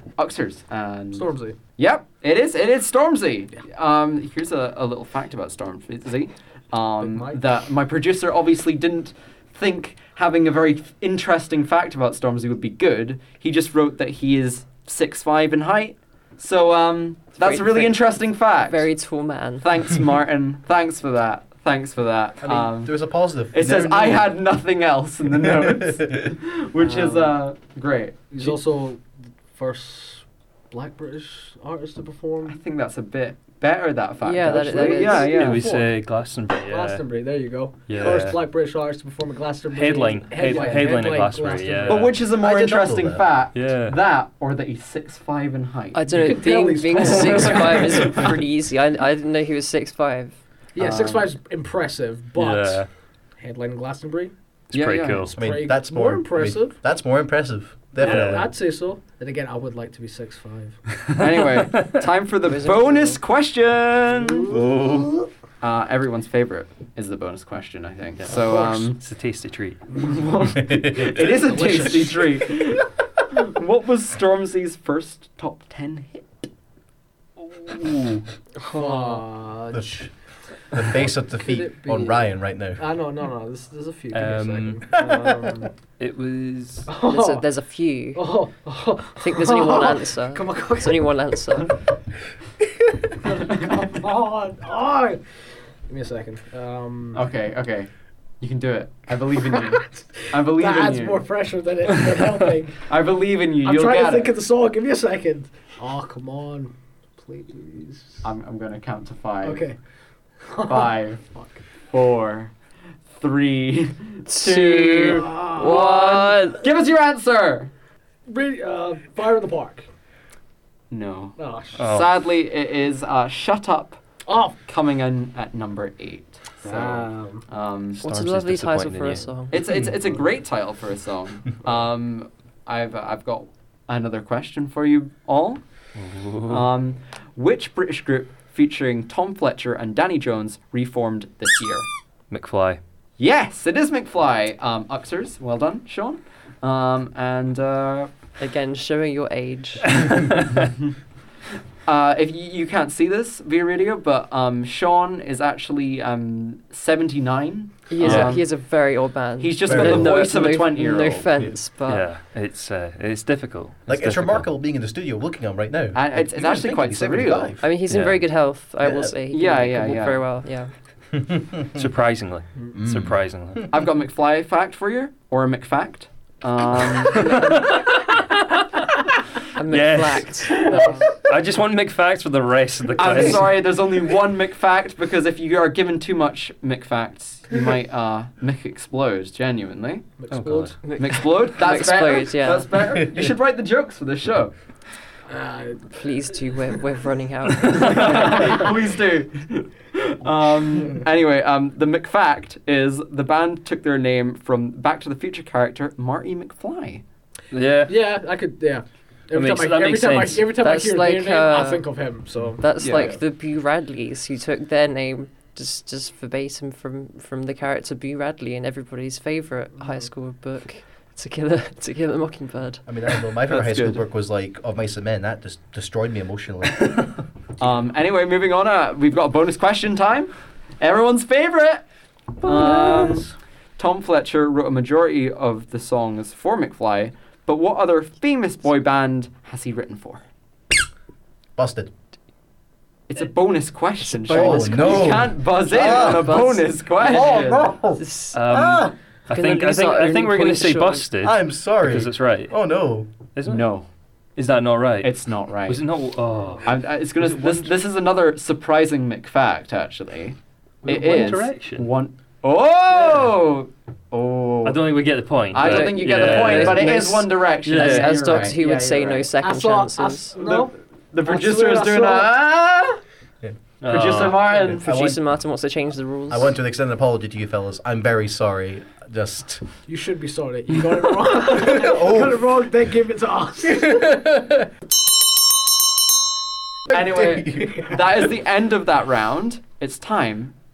Uxers. And Stormzy. Yep, it is. It is Stormzy. Um, here's a, a little fact about Stormzy. Big Um, Mike. that my producer obviously didn't think having a very f- interesting fact about Stormzy would be good. He just wrote that he is six five in height. So um, that's very- a really very- interesting fact. Very tall man. Thanks, Martin. Thanks for that. Thanks for that. I mean, Um, there was a positive. You it says never I know. had nothing else in the notes, which is Um, uh, great. He's also the first black British artist to I perform. think that's a bit better that fact. Yeah, that- actually. that is- yeah, yeah. It was Four. uh, Glastonbury. Yeah. Glastonbury, there you go. Yeah. First black British artist to perform at Glastonbury. Headline- head- headline at Glastonbury, yeah. But which is a I more did not know interesting that. fact? Yeah. That or that he's six five in height? I You don't know, can tell being, he's being tall. 6'5 is pretty easy. I, I didn't know he was 6'5. Yeah, Um, six five's impressive, but yeah. headline at Glastonbury. It's Yeah, pretty yeah. cool. I mean, Craig, that's more, more I mean, impressive. that's more impressive. Yeah. Definitely. I'd say so. And again, I would like to be six five. anyway, time for the Wizard. bonus question. Oh. Uh, everyone's favorite is the bonus question, I think. Yeah, of so course. um, It's a tasty treat. it is a tasty treat. what was Stormzy's first top ten hit? The, Fudge. the face of defeat it be- on Ryan right now. Ah, no, no, no. This, there's a few. Give Um, me a second. Um, It was. There's a, there's a few. oh, oh, I think there's only one answer. Come on, come There's only one answer. come on. Oh. Give me a second. Um, Okay, okay, you can do it. I believe in you. I believe that in adds you. more pressure than it than helping. I believe in you. I'm You'll trying to get think it. of the song. Give me a second. Oh, come on. please. I'm, I'm going to count to five. okay. Five, Fuck. four, three, Two, two, one. Give us your answer! Really, Ah. uh, Fire in the Park. No. Oh, sh- Oh. Sadly, it is uh, Shut Up oh coming in at number eight. So, damn. um, What's a Storms is lovely title disappointing for in a you. song? it's, it's, it's a great title for a song. Um, I've, I've got another question for you all. Ooh. Um, which British group featuring Tom Fletcher and Danny Jones reformed this year? McFly. Yes, it is McFly. Um, Uxers, well done, Sean. Um, and uh, Again, showing your age. uh, if you, you can't see this via radio, but um, Sean is actually um, 79. He is, a, Um, he is a very old man. He's just got No- the no- voice of a no- 20-year-old. No Yeah. offense, but yeah, it's uh, it's difficult. Like it's, difficult. remarkable being in the studio looking at him right now. And it's- it's You wouldn't actually think quite he's surreal. 75. I mean, he's in Yeah. very good health. I Yeah. will say. He can- Yeah, he can yeah, walk yeah. Very well. Yeah. Surprisingly, Mm. surprisingly. I've got McFly fact for you, or a McFact. Um, And Yes. McFlacked. I just want McFacts for the rest of the I'm quiz. sorry, there's only one McFact because if you are given too much McFacts, you might uh, McExplode, genuinely. Oh, Explode. McExplode? That's Mexplode, better. yeah. That's better. You should write the jokes for this show. Ah, Please do. We're, we're running out. Please do. Um, anyway, um, the McFact is the band took their name from Back to the Future character Marty McFly. Yeah. yeah, I could. Yeah. Every makes- time, that I, every makes time sense. I every time That's I hear like, their name, uh, I think of him. So That's Yeah. like the Bu Radleys who took their name just just verbatim from from the character Bu Radley in everybody's favorite high school book, To Kill a To Kill a Mockingbird. I mean, I don't know. My favorite That's high school good. book was like Of Mice and Men. That just destroyed me emotionally. Um, anyway, moving on, uh, we've got bonus question time. Everyone's favorite. Um, Tom Fletcher wrote a majority of the songs for McFly, but what other famous boy band has he written for? Busted. It's a bonus question, bonus Sean. question. You can't buzz in Ah, on a buzz. bonus question. This- Um, Oh, Ah! I Gonna think I lose think our I only think we're going to point say short. busted I'm sorry. because it's right, Oh no. isn't it? No, Is that not right? it's not right. Was it not? Oh. I'm, I- it's gonna. Was it this, One- this is another surprising McFact, actually. Was It it One is Direction? One. Oh. Oh. I don't think we get the point. I don't but think you get the yeah. point, but it No is s- One Direction. Yeah. as, Yeah, as you're Doctor right. Who would Yeah, say, you're no right. I second saw. I chances. s- no. The swear producer is I doing a. saw Ah! Oh. Producer Martin. I Producer want- Martin wants to change the rules. I want to extend an apology to you fellas. I'm very sorry. Just You should be sorry. You got it wrong. You got it oh, wrong. They gave it to us. Anyway, that is the end of that round. It's time